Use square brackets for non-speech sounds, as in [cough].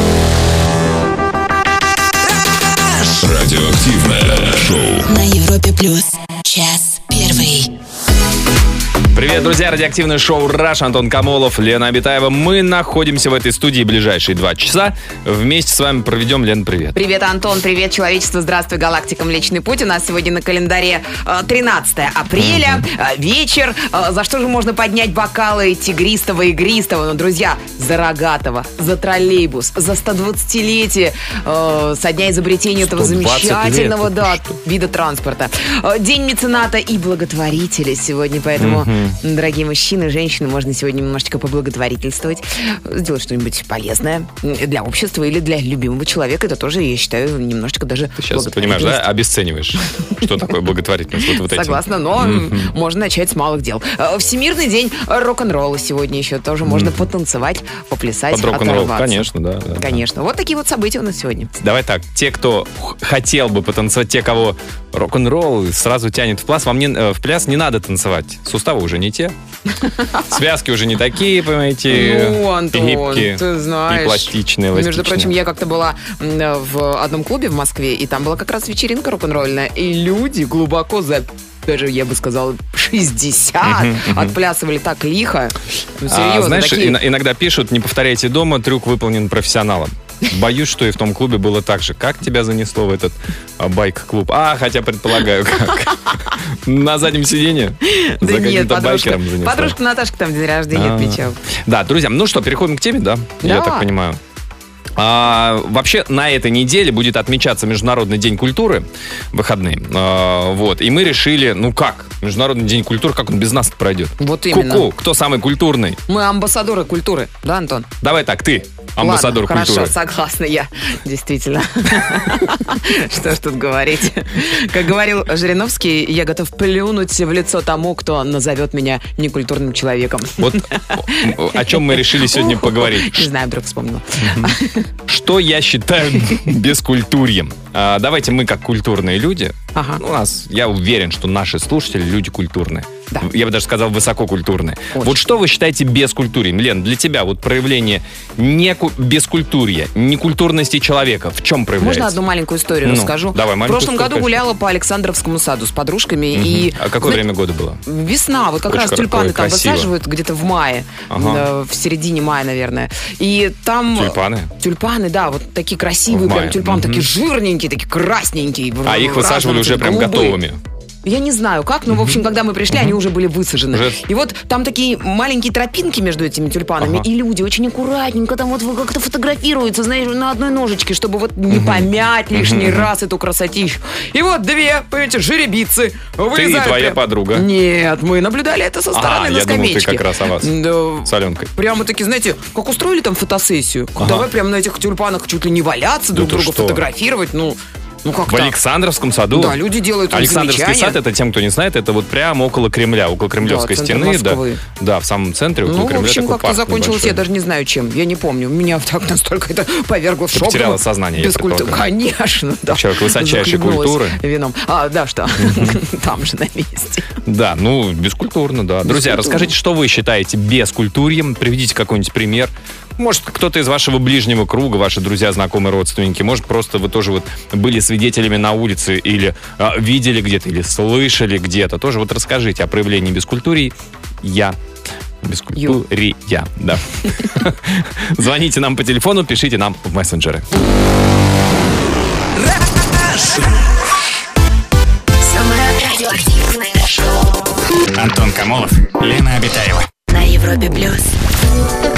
Радиоактивное шоу. на Европе плюс. Час первый. Привет, друзья! Радиоактивное шоу «Раш» Антон Камолов, Лена Абитаева. Мы находимся в этой студии ближайшие два часа. Вместе с вами проведем, Лен, привет. Привет, Антон, привет, человечество, здравствуй, галактика Млечный Путь. У нас сегодня на календаре э, 13 апреля, э, вечер. Э, За что же можно поднять бокалы тигристого, игристого? Ну, друзья, за рогатого, за троллейбус, за 120-летие э, со дня изобретения этого 120 лет, замечательного это Типа, да, что? вида транспорта. Э, День мецената и благотворителя сегодня, поэтому, м, дорогие мужчины, женщины, можно сегодня немножечко поблаготворительствовать, э, сделать что-нибудь полезное м, для общества или для любимого человека. Это тоже, я считаю, немножечко даже Ты сейчас, понимаешь, да, обесцениваешь, что такое благотворительность. Вот, вот этим. Согласна, но м, можно начать с малых дел. Э, Всемирный день рок-н-ролла сегодня еще тоже можно потанцевать, поплясать, Под рок-н-ролл, оторваться. конечно, да, да, да. Конечно. Вот такие вот события у нас сегодня. Давай так, те, кто х- хотел бы потанцевать, те, кого рок-н-ролл сразу тянет в пляс, вам не, э, в пляс не надо танцевать. Суставы уже не те, связки уже не такие, понимаете, Ну, Антон, и гибкие, ты знаешь. и пластичные, Между эластичные. прочим, я как-то была м, э, в одном клубе в Москве, и там была как раз вечеринка рок-н-ролльная, и люди глубоко за даже, я бы сказала, 60 отплясывали так лихо. Ну, А, серьезно, знаешь, такие... ин- иногда пишут, не повторяйте дома, трюк выполнен профессионалом. Боюсь, что и в том клубе было так же. Как тебя занесло в этот а, байк-клуб? А, хотя предполагаю, как. На заднем сиденье? За Да нет, каким-то подружка, байкером занесло. подружка Наташка там день рождения А. отмечала. Да, друзья, ну что, переходим к теме, да? Я Да. так понимаю. А, вообще на этой неделе будет отмечаться Международный день культуры выходные, А, вот. И мы решили, ну как Международный день культуры, как он без нас пройдет? Вот именно. Ку-ку, кто самый культурный? Мы амбассадоры культуры, да, Антон? Давай так, ты амбассадор Ладно, культуры. Хорошо, согласна я. Действительно. [laughs] Что ж тут говорить. Как говорил Жириновский, я готов плюнуть в лицо тому, кто назовет меня некультурным человеком. Вот о чем мы решили сегодня поговорить. Не знаю, вдруг вспомнила. Что я считаю [laughs] бескультурьем? А, Давайте мы, как культурные люди, ну, Ага. у нас, я уверен, что наши слушатели люди культурные. Да. Я бы даже сказал, высококультурные. Очень. Вот что вы считаете бескультурьем? Лен, для тебя вот проявление неку- бескультурья, некультурности человека в чем проявляется? Можно одну маленькую историю Ну, расскажу? давай, В маленькую прошлом историю, году конечно. гуляла по Александровскому саду с подружками и... А какое время года было? Весна, вот как Очень раз какое тюльпаны там красиво. высаживают где-то в мае, Ага. э, в середине мая, наверное. И там... Тюльпаны? Тюльпаны, да, вот такие красивые, В мае, прям тюльпаны мгм. такие жирненькие, такие красненькие. А их высаживали уже прям готовыми. готовыми. Я не знаю как, но, в общем, когда мы пришли, они уже были высажены. Уже- И вот там такие маленькие тропинки между этими тюльпанами, Ага. и люди очень аккуратненько там вот как-то фотографируются, знаешь, на одной ножечке, чтобы вот не помять лишний раз эту красотищу. И вот две, понимаете, жеребицы Ты и вылезают. твоя прям. подруга Нет, мы наблюдали это со Ага, стороны на я думал, ты скамеечке. как раз о вас. Да, с Аленкой. Прямо таки, знаете, как устроили там фотосессию. Давай прямо на этих тюльпанах чуть ли не валяться, друг ты друга что? фотографировать. Ну, ну как В так? Александровском саду? Да, люди делают им Александрский замечания. сад, это тем, кто не знает, это вот прямо около Кремля, около Кремлевской центр стены. Да, Москвы. да, в самом центре, около Ну, в Кремля. общем, такой как-то парк закончилось, небольшой. я даже не знаю чем. Я не помню. Меня так настолько это повергло в шок. потеряла сознание, я Без культуры. предполагаю. Конечно, да. Человек высочайшей Захлебнулась культуры. Вином. А, да, что? [laughs] Там же на месте. Да, ну, бескультурно, да. Друзья, расскажите, что вы считаете бескультурьем, приведите какой-нибудь пример. Может, кто-то из вашего ближнего круга, ваши друзья, знакомые, родственники, может, просто вы тоже вот были свидетелями на улице или а, видели где-то, или слышали где-то. Тоже вот расскажите о проявлении бескультурии я. Бескультурия, да. [laughs] Звоните нам по телефону, пишите нам в мессенджеры. Самое радиоактивное шоу Антон Камолов, Лена Обитаева. на Европе плюс.